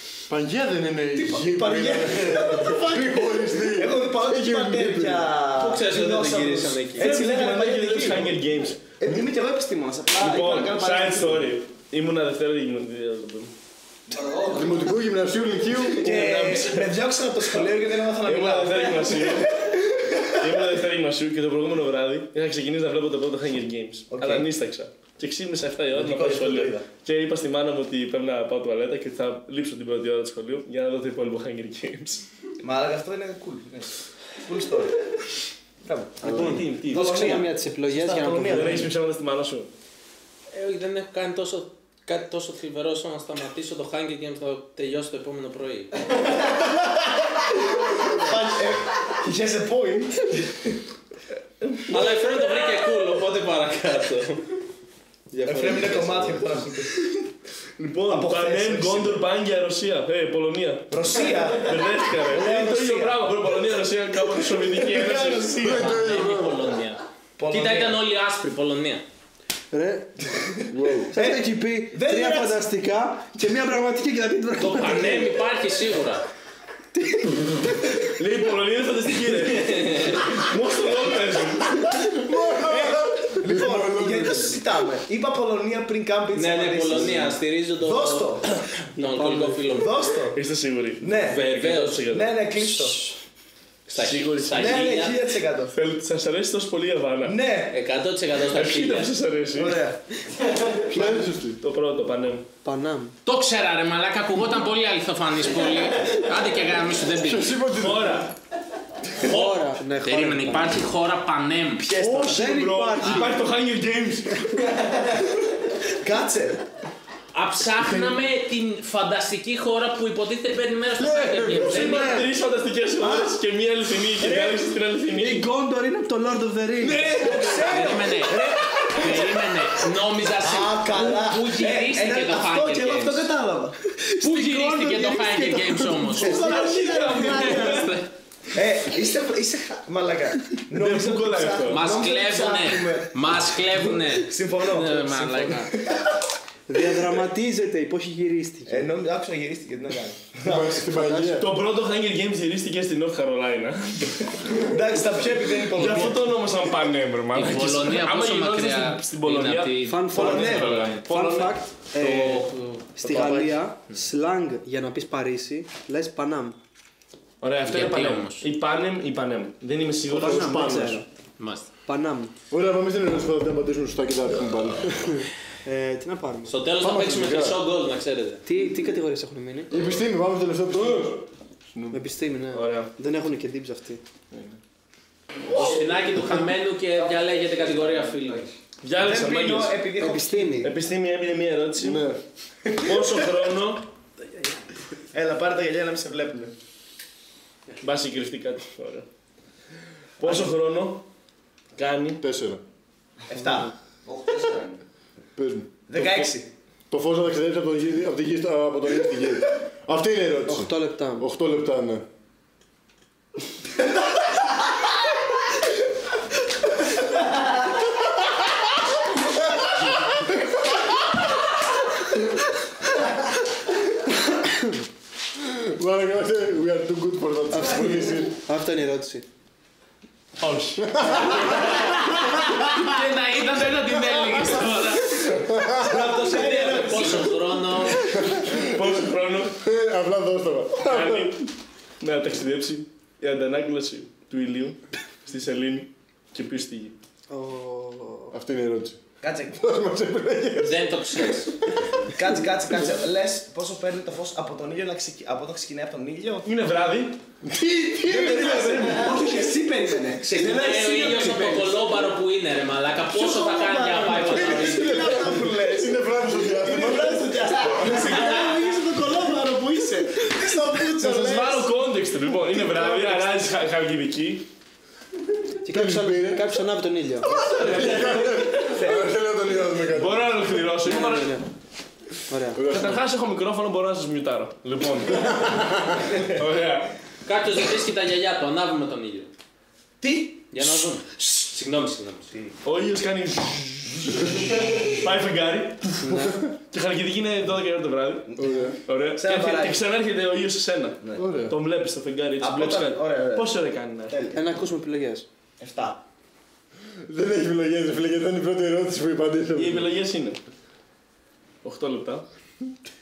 Παγιά δεν είναι η γη που Παγκαία. είναι χωριστή. Εγώ δεν πάω Έχει την παντέρια. Πού ξέρεις ότι δεν γυρίσαμε εκεί. Έτσι Ρε, λέγανε μαλάκα, είδα τους παλιά Hunger Games. Είμαι και εγώ επιστήμονα. Λοιπόν, side story. Ήμουνα δευτέρα γυμνοδία. Δημοτικού γυμνασίου Λυκείου. Και με διώξαν από το σχολείο γιατί δεν έμαθα να Ήμουνα μιλάω. δευτέρα γυμνασίου. Ήμουνα δευτέρα γυμνασίου και το προηγούμενο βράδυ είχα ξεκινήσει να βλέπω το πρώτο Hunger Games. Οκ. Αλλά νύσταξα. Και ξύπνησα 7 η ώρα να Λογικό, πάω γι' αυτό το σχολείο. είδα. Και είπα στη μάνα μου ότι πρέπει να πάω τουαλέτα και θα λείψω την πρώτη ώρα του σχολείου για να δω το υπόλοιπο Hunger Games. Μα αυτό είναι cool. ναι. Cool story. Μπράβο. Λοιπόν, τι, τι. Δώσε ξανά μία τι επιλογέ για να το Δεν πούμε. έχει πει ψέματα στη μάνα σου. Ε, όχι, δεν έχω κάνει τόσο, κάτι τόσο θλιβερό ώστε να σταματήσω το Hunger Games να τελειώσω το επόμενο πρωί. He has a point. Αλλά η Φρέν το βρήκε cool, οπότε παρακάτω. Εφρέμ είναι κομμάτια που θα ακούτε. Λοιπόν, χθες, Πανέμ, εσύ. Γκόντορ, Πάγκια, Ρωσία. Ε, Πολωνία. Ρωσία. Μπερδεύτηκα ρε. Είναι το ίδιο Ρωσία. πράγμα. Πρέπει Πολωνία, Ρωσία, κάποτε Σοβιετική Ένωση. Δεν είναι η Πολωνία. Κοίτα, ήταν όλοι άσπροι, Πολωνία. Ρε. Σα Ε, έχει πει δεν τρία είναι φανταστικά και μία πραγματική και θα πει την Το πραγματική. πανέμ υπάρχει σίγουρα. Λέει η Πολωνία είναι φανταστική ρε. Μόνο στο λόγο παίζουν. Λοιπόν, γιατί το συζητάμε. Είπα Πολωνία πριν κάμπι Ναι, ναι, Πολωνία. Στηρίζω το. Ναι, Δώσ' το. τον αλκοολικό φίλο μου. Δώσ' το. Είστε σίγουροι. Ναι. Βεβαίω. Ναι, ναι, κλείστο. Στα χίλια. Στα Ναι, ναι, χίλια. 1000%. Θέλετε, σας αρέσει τόσο πολύ η Αβάνα. 100% Ναι. στα Ευχείτε χίλια. που σας αρέσει. Ωραία. Ποια είναι η σωστή. Το πρώτο Πανέμ. Πανάμ. Το ξέρα ρε μαλάκα, ακουγόταν πολύ αληθοφανής πολύ. Άντε και γραμμή σου δεν πήγε. Ποιος είπε ότι Χώρα. Χώρα. Ναι, χώρα. Περίμενε, υπάρχει χώρα πανέμ. Δεν Bro, υπάρχει. Υπάρχει το Hunger Games. Κάτσε. Αψάχναμε την φανταστική χώρα που υποτίθεται παίρνει μέρο στο Δεν Σάκερ Υπάρχουν τρεις φανταστικές χώρες και μία αληθινή και διάλεξε την Η αληθινή. Γκόντορ είναι από το Lord of the Ναι. Rings. Περίμενε. Περίμενε. Νόμιζα σε. Α, καλά. Πού γυρίστηκε Ε, το Αυτό Hunger και εγώ αυτό Games. κατάλαβα. Πού γυρίστηκε το Hunger Games όμω. Ε, είστε, είστε χα- μαλακά. Νόμιζα ότι κολλάει ψά- αυτό. Μα νόμιζα ότι κλέβουνε. ψάχνουμε. Μα κλέβουνε. Συμφωνώ. Ναι, συμφωνώ. μαλάκα. Διαδραματίζεται, υπό γυρίστηκε. Ε, νόμιζα, άκουσα γυρίστηκε, δεν έκανε. είπα στην Παγία. Το πρώτο Hunger Games γυρίστηκε στην North Carolina. Εντάξει, τα πιο επειδή είναι η Γι' αυτό Πολωνία. το ονόμασαν Πανέμ, ρε Η μαλάκες. Πολωνία Άμα πόσο γινόταν μακριά στην- στην είναι Πολωνία. από τη. Fun Πολωνία. fact. ναι. Πολωνία. Fun Πολωνία. fact. ε, Στη Γαλλία, slang για να πεις Παρίσι, λες Πανάμ. Ωραία, αυτό είναι Γιατί Πανέμ. όμως? Η Πανέμ, η Πανέμ. Δεν είμαι σίγουρος. Πανάμ, δεν Πανέμ. ξέρω. Μάλιστα. Πανάμ. Ωραία, πάμε στην ερώτηση που θα την απαντήσουμε σωστά και θα έρθουμε πάλι. Ε, Τι να πάρουμε. Στο τέλο θα Πάμε παίξουμε φιλικά. χρυσό γκολ, να ξέρετε. Τι, τι κατηγορίες έχουν μείνει. Η επιστήμη, πάμε στο τελευταίο επεισόδιο. Με επιστήμη, ναι. Ωραία. Δεν έχουν και tips αυτοί. Το σφινάκι του χαμένου και διαλέγεται κατηγορία φίλου. Διάλεξα, Δεν πίνω ε, μάγκες. επειδή έχω... Επιστήμη. Επιστήμη έμεινε μία ερώτηση. Ναι. Πόσο χρόνο. Έλα, πάρε τα γυαλιά να μην σε βλέπουν. Μπα συγκριφτεί κάτι. Ωραία. Πόσο χρόνο κάνει Τέσσερα. 7. Οχτώ, τέσσερα είναι. Πες μου. 16. Το φως να ταξιδέψει από, τον γη- από τη γη στο- από τον ήλιο στη γη. Αυτή είναι η ερώτηση. 8 λεπτά. 8 λεπτά, ναι. Μάρα καλά, we are too good for that. Πολύ σύν. Αυτή είναι η ερώτηση. Και να ήταν δεν θα την έλεγε τώρα. Αυτό είναι πόσο χρόνο. Πόσο χρόνο Ε, Απλά δώστε μα. κάνει να ταξιδέψει η αντανάκλαση του ηλίου στη σελήνη και πίσω στη γη. Αυτή είναι η ερώτηση. Κάτσε, Δεν το ξέρει. κάτσε, κάτσε, κάτσε. Λε πόσο παίρνει το φω από τον ήλιο να ξεκι... από όταν ξεκινάει από τον ήλιο. Είναι βράδυ, Όχι, εσύ περίμενε. Ξεκινάει Ε, ο ήλιος από το κολόμπαρο που είναι, ρε Μαλάκα. Πόσο θα κάνει για να πάει πάνω στον ήλιο. Είναι αυτό που λες. Είναι βράδυ στο διάστημα. θα σας βάλω context λοιπόν. Είναι βράδυ, αράζει χα- χαλκιδική. Και κάποιος Καλή πήρε. αν- κάποιος ανάβει τον ήλιο. Θέλω να τον είδατε με κάτι. Μπορώ να ολοκληρώσω. Είμαι παρα- Ναι. Ωραία. Καταρχάς έχω μικρόφωνο, μπορώ να σας μιουτάρω. Λοιπόν. Ωραία. Κάποιο δεν βρίσκει τα γυαλιά του, ανάβουμε τον ήλιο. Τι! Για να δούμε. Συγγνώμη, συγγνώμη. Ο ήλιος κάνει... Πάει φεγγάρι. Και χαλκιδική είναι 12 η ώρα το βράδυ. Ωραία. Ωραία. Και, ένα έρχεται- παράδειγμα. και ξανάρχεται ο ήλιος σε σένα. Ωραία. Τον βλέπεις το φεγγάρι έτσι. Από Βλέπεις τα- κάτι. ωραία, ωραία. Πόση ώρα κάνει να έρθει. Ε, Να ακούσουμε επιλογές. 7. Δεν έχει επιλογέ, φίλε, γιατί ήταν η πρώτη ερώτηση που Οι απαντήσαμε. επιλογέ είναι 8 λεπτά,